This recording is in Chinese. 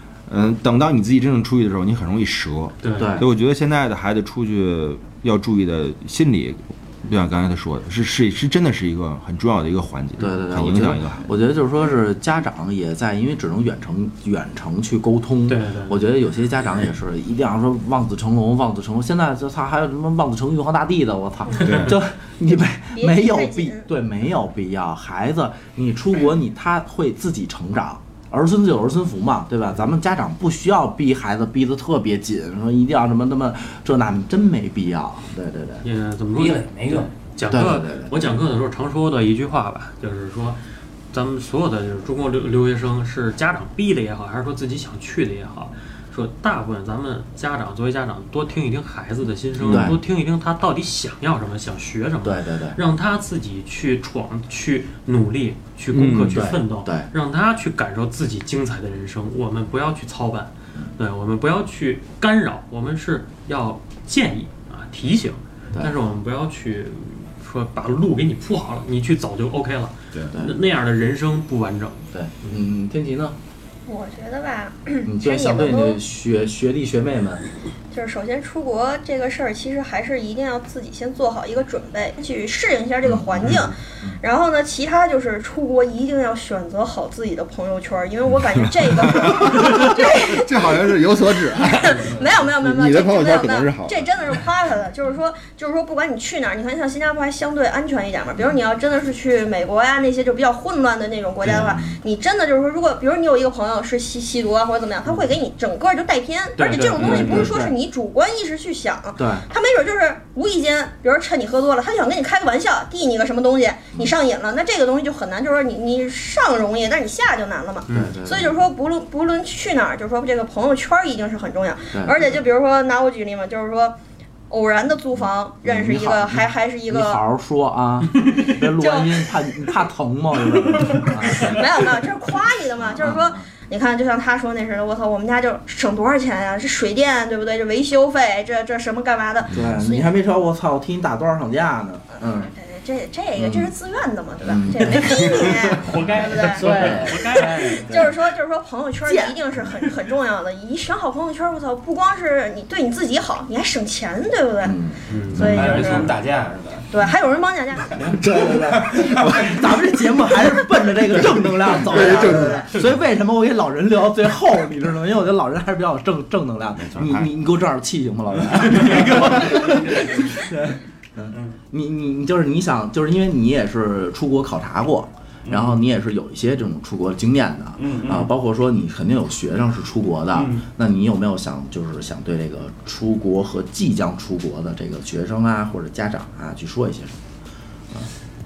嗯，等到你自己真正出去的时候，你很容易折。对对所以我觉得现在的孩子出去要注意的心理就像刚才他说的，是是是真的是一个很重要的一个环节，对对对，很我影觉得响一个孩子。我觉得就是说是家长也在，因为只能远程远程去沟通。对对对我觉得有些家长也是一定要说望子成龙，望子成龙。现在就他还有什么望子成玉皇大帝的，我操！就你没别没有太紧必对没有必要。孩子，你出国你他会自己成长。儿孙自有儿孙福嘛，对吧？咱们家长不需要逼孩子逼得特别紧，说一定要什么那么这那，真没必要。对对对，也嗯怎么说逼呢了也？没用。讲对课对对对，我讲课的时候常说的一句话吧，就是说，咱们所有的就是中国留留学生是家长逼的也好，还是说自己想去的也好，说大部分咱们家长作为家长多听一听孩子的心声对，多听一听他到底想要什么，想学什么，对对对。让他自己去闯、去努力、去攻克、嗯去奋斗，对让他去感受自己精彩的人生。我们不要去操办，对，我们不要去干扰，我们是要建议啊、提醒，对但是我们不要去说把路给你铺好了，你去走就 OK 了。对那那样的人生不完整。对，嗯，天琪呢？我觉得吧，你这想对你的学学弟学妹们，就是首先出国这个事儿，其实还是一定要自己先做好一个准备，去适应一下嗯这个环境。然后呢，其他就是出国一定要选择好自己的朋友圈儿，因为我感觉这 个 这这好像是有所指啊，没有没有没有没有，你的这朋友没有圈可能没有是好的这真的是夸他的，就是说就是说，不管你去哪儿，你看像新加坡还相对安全一点嘛，比如你要真的是去美国呀、那些就比较混乱的那种国家的话，嗯你真的就是说，如果比如你有一个朋友是吸吸毒啊或者怎么样，他会给你整个就带偏，对而且这种东西对不对是说对是你主观意识去想，对他没准就是无意间，比如趁你喝多了，他就想跟你开个玩笑，递你个什么东西，嗯你上瘾了，那这个东西就很难，就是说你你上容易，但是你下就难了嘛。对对，所以就是说，不论不论去哪儿，就是说这个朋友圈儿一定是很重要。而且就比如说拿我举例嘛，就是说偶然的租房认识一你好个，还还是一你好个好说啊，别录完音怕你怕疼吗？有点儿 没有没有，这是夸你的嗯嘛，就是说。你看，就像他说那似的，我操，我们家就省多少钱呀、这水电对不对？这维修费，这这什么干嘛的？对你还没说，我操，我替你打多少场架呢？嗯，这这这个嗯这是自愿的嘛，对吧嗯？这没逼你， 活该对不对？对，活该。就是说，就是说，朋友圈一定是很很重要的。你选好朋友圈，我操，不光是你对你自己好，你还省钱，对不对？嗯，嗯，所以还有就人是跟我们打架是吧？对，还有人帮你讲价。 对对对，我咱们这节目还是奔着这个正能量走的，对对对。所以为什么我给老人留到最后，你知道吗？因为我觉得老人还是比较有正正能量的。你你你给我正好气行吗， 老人？嗯，你你你就是你想，就是因为你也是出国考察过，然后你也是有一些这种出国经验的，嗯嗯啊，包括说你肯定有学生是出国的，嗯那你有没有想就是想对这个出国和即将出国的这个学生啊或者家长啊去说一些什么？啊，